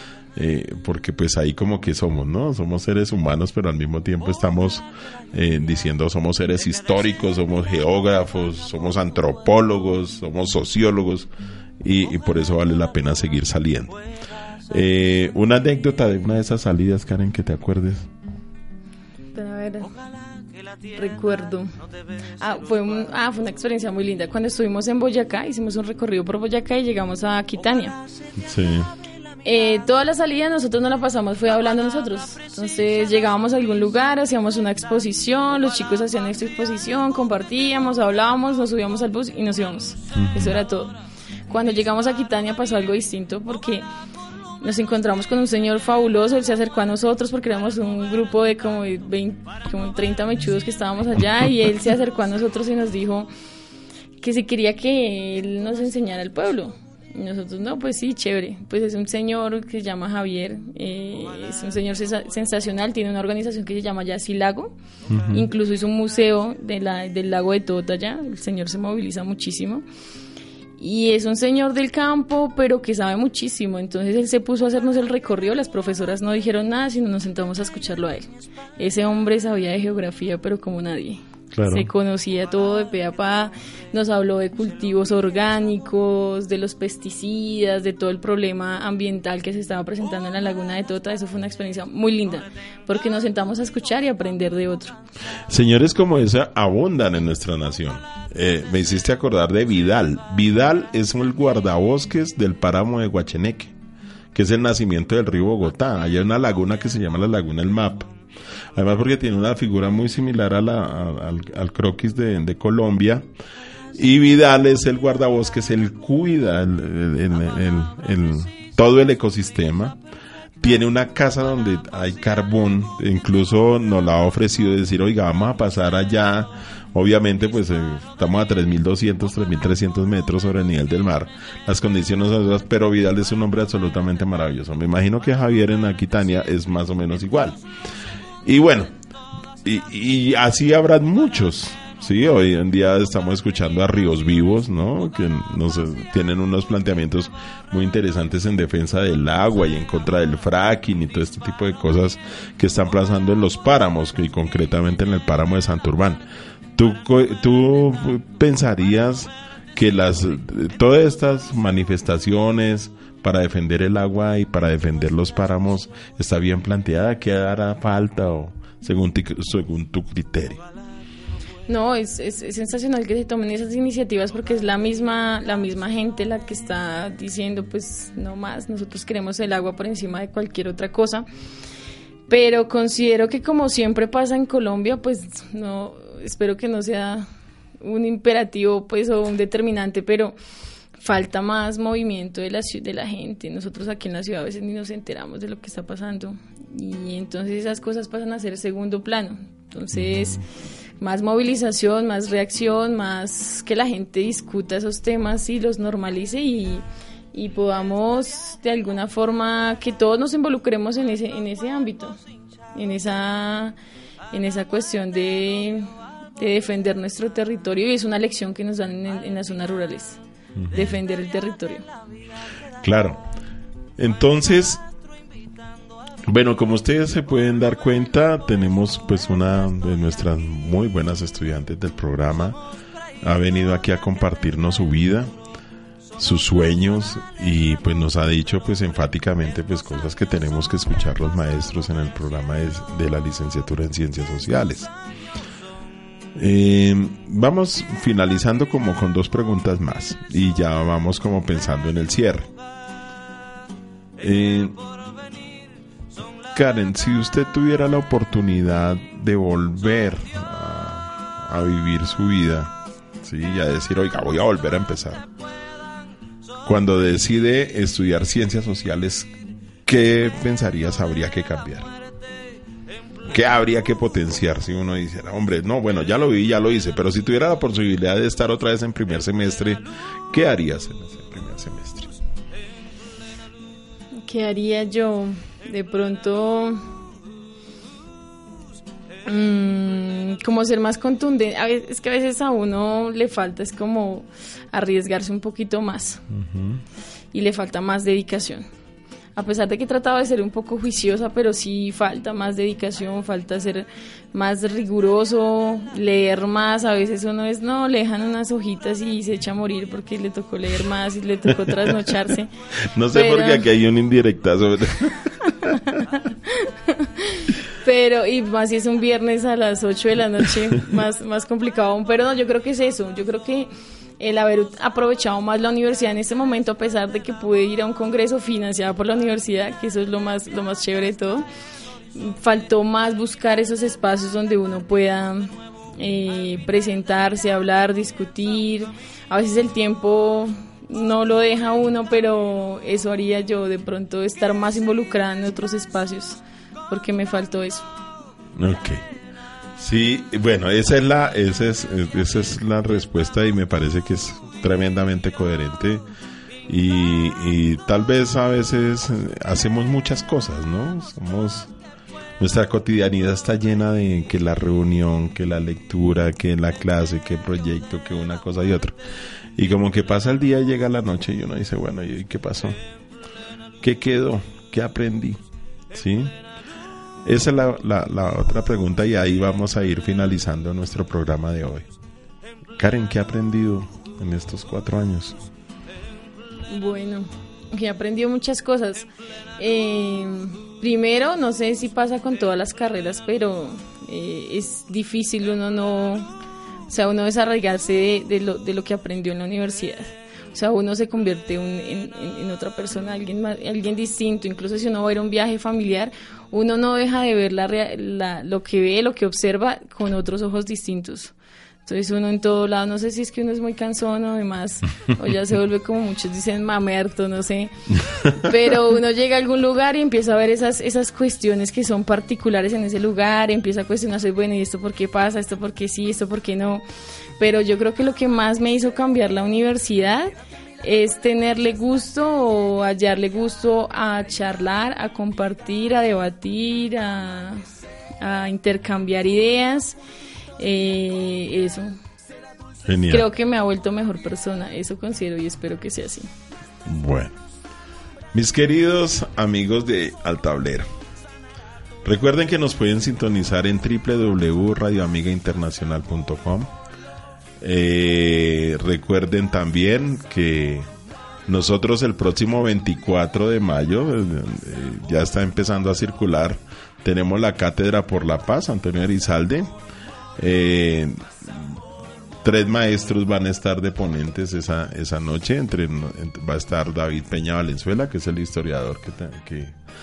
eh, porque pues ahí como que somos, ¿no? Somos seres humanos, pero al mismo tiempo estamos eh, diciendo somos seres históricos, somos geógrafos, somos antropólogos, somos sociólogos, y, y por eso vale la pena seguir saliendo. Eh, una anécdota de una de esas salidas, Karen, que te acuerdes. Pero a ver, recuerdo. Ah fue, un- ah, fue una experiencia muy linda. Cuando estuvimos en Boyacá, hicimos un recorrido por Boyacá y llegamos a Quitania. Sí. Eh, toda la salida nosotros no la pasamos, fue hablando nosotros. Entonces llegábamos a algún lugar, hacíamos una exposición, los chicos hacían esta exposición, compartíamos, hablábamos, nos subíamos al bus y nos íbamos. Eso era todo. Cuando llegamos a Quitania pasó algo distinto porque nos encontramos con un señor fabuloso, él se acercó a nosotros porque éramos un grupo de como, de 20, como 30 mechudos que estábamos allá y él se acercó a nosotros y nos dijo que si quería que él nos enseñara el pueblo. Nosotros, no, pues sí, chévere. Pues es un señor que se llama Javier, eh, es un señor sensa- sensacional, tiene una organización que se llama Yassi Lago, incluso hizo un museo de la, del lago de Tota allá, el señor se moviliza muchísimo. y es un señor del campo, pero que sabe muchísimo. Entonces él se puso a hacernos el recorrido, las profesoras no dijeron nada, sino nos sentamos a escucharlo a él. Ese hombre sabía de geografía, pero como nadie. Se conocía todo de pe a pa, nos habló de cultivos orgánicos, de los pesticidas, de todo el problema ambiental que se estaba presentando en la laguna de Tota. Eso fue una experiencia muy linda, porque nos sentamos a escuchar y aprender de otro. Señores como esa abundan en nuestra nación. Eh, me hiciste acordar de Vidal. Vidal es el guardabosques del páramo de Guacheneque, que es el nacimiento del río Bogotá. Hay una laguna que se llama la Laguna El Map Además porque tiene una figura muy similar a la, al, croquis de, Colombia. Y Vidal es el guardabosques, él cuida el, todo el ecosistema. Tiene una casa donde hay carbón, incluso nos la ha ofrecido decir, oiga, vamos a pasar allá. Obviamente, pues eh, estamos a 3.200, 3.300 metros sobre el nivel del mar. Las condiciones son otras, pero Vidal es un hombre absolutamente maravilloso. Me imagino que Javier en Aquitania es más o menos igual. Y bueno, y, así habrán muchos. Sí, hoy en día estamos escuchando a Ríos Vivos, ¿no? Que nos tienen unos planteamientos muy interesantes en defensa del agua y en contra del fracking y todo este tipo de cosas que están pasando en los páramos y concretamente en el páramo de Santurbán. ¿Tú, tú pensarías que las todas estas manifestaciones para defender el agua y para defender los páramos está bien planteada? ¿Qué hará falta o según, según tu criterio? No, es, es, sensacional que se tomen esas iniciativas porque es la misma, la misma gente la que está diciendo, pues no más, nosotros queremos el agua por encima de cualquier otra cosa. Pero considero que como siempre pasa en Colombia, pues no, espero que no sea un imperativo pues o un determinante, pero falta más movimiento de la, de la gente. Nosotros aquí en la ciudad a veces ni nos enteramos de lo que está pasando y entonces esas cosas pasan a ser segundo plano. Entonces, más movilización, más reacción, más que la gente discuta esos temas y los normalice y, y podamos de alguna forma que todos nos involucremos en ese, en ese ámbito, en esa, en esa cuestión de, defender nuestro territorio y es una lección que nos dan en las zonas rurales defender el territorio. Claro. Entonces, bueno, como ustedes se pueden dar cuenta, tenemos pues una de nuestras muy buenas estudiantes del programa. Ha venido aquí a compartirnos su vida, sus sueños y pues nos ha dicho pues enfáticamente pues cosas que tenemos que escuchar los maestros en el programa de la licenciatura en ciencias sociales. Eh, vamos finalizando como con dos preguntas más y ya vamos como pensando en el cierre. Eh, Karen, si usted tuviera la oportunidad de volver a, vivir su vida, ¿sí? y a decir, oiga, voy a volver a empezar. Cuando decide estudiar ciencias sociales, ¿qué pensarías habría que cambiar? ¿Qué habría que potenciar si uno dijera, hombre, no, bueno, ya lo vi, ya lo hice, pero si tuviera la posibilidad de estar otra vez en primer semestre, ¿qué harías en ese primer semestre? ¿Qué haría yo? De pronto, mm, como ser más contundente. es que a veces a uno le falta, es como arriesgarse un poquito más. Y le falta más dedicación a pesar de que he tratado de ser un poco juiciosa, pero sí falta más dedicación, falta ser más riguroso, leer más. A veces uno es, no, le dejan unas hojitas y se echa a morir porque le tocó leer más y le tocó trasnocharse. no sé por qué aquí hay un indirectazo. pero, y más si es un viernes a las 8 de la noche, más, más complicado aún. Pero no, yo creo que es eso. Yo creo que el haber aprovechado más la universidad en este momento, a pesar de que pude ir a un congreso financiado por la universidad, que eso es lo más, lo más chévere de todo, faltó más buscar esos espacios donde uno pueda eh, presentarse, hablar, discutir. A veces el tiempo no lo deja uno, pero eso haría yo de pronto estar más involucrada en otros espacios, porque me faltó eso. Ok. Sí, bueno, esa es la, esa es, esa es la respuesta y me parece que es tremendamente coherente. Y, y tal vez a veces hacemos muchas cosas, ¿no? Somos nuestra cotidianidad está llena de que la reunión, que la lectura, que la clase, que el proyecto, que una cosa y otra. Y como que pasa el día y llega la noche y uno dice, bueno, ¿y qué pasó? ¿Qué quedó? ¿Qué aprendí? ¿Sí? Esa es la, la, otra pregunta y ahí vamos a ir finalizando nuestro programa de hoy. Karen, ¿qué ha aprendido en estos cuatro años? Bueno, he aprendido muchas cosas. Eh, primero, no sé si pasa con todas las carreras, pero eh, es difícil uno no, o sea, uno desarraigarse de, lo, de lo que aprendió en la universidad. O sea, uno se convierte en, otra persona, alguien, alguien distinto. Incluso si uno va a ir a un viaje familiar, uno no deja de ver la, lo que ve, lo que observa con otros ojos distintos. Entonces uno en todo lado, no sé si es que uno es muy cansón o demás, o ya se vuelve como muchos dicen mamerto, no sé. Pero uno llega a algún lugar y empieza a ver esas, esas cuestiones que son particulares en ese lugar, empieza a cuestionarse, bueno, ¿y esto por qué pasa? ¿Esto por qué sí? ¿Esto por qué no? Pero yo creo que lo que más me hizo cambiar la universidad es tenerle gusto o hallarle gusto a charlar, a compartir, a debatir, a, a intercambiar ideas eh, eso. Genial. Creo que me ha vuelto mejor persona, eso considero y espero que sea así. Bueno, mis queridos amigos de Altablero, recuerden que nos pueden sintonizar en www.radioamigainternacional.com. Eh, recuerden también que nosotros el próximo 24 de mayo, eh, ya está empezando a circular, tenemos la Cátedra por la Paz, Antonio Arizalde eh, tres maestros van a estar de ponentes esa, esa noche. Entre, va a estar David Peña Valenzuela, que es el historiador que,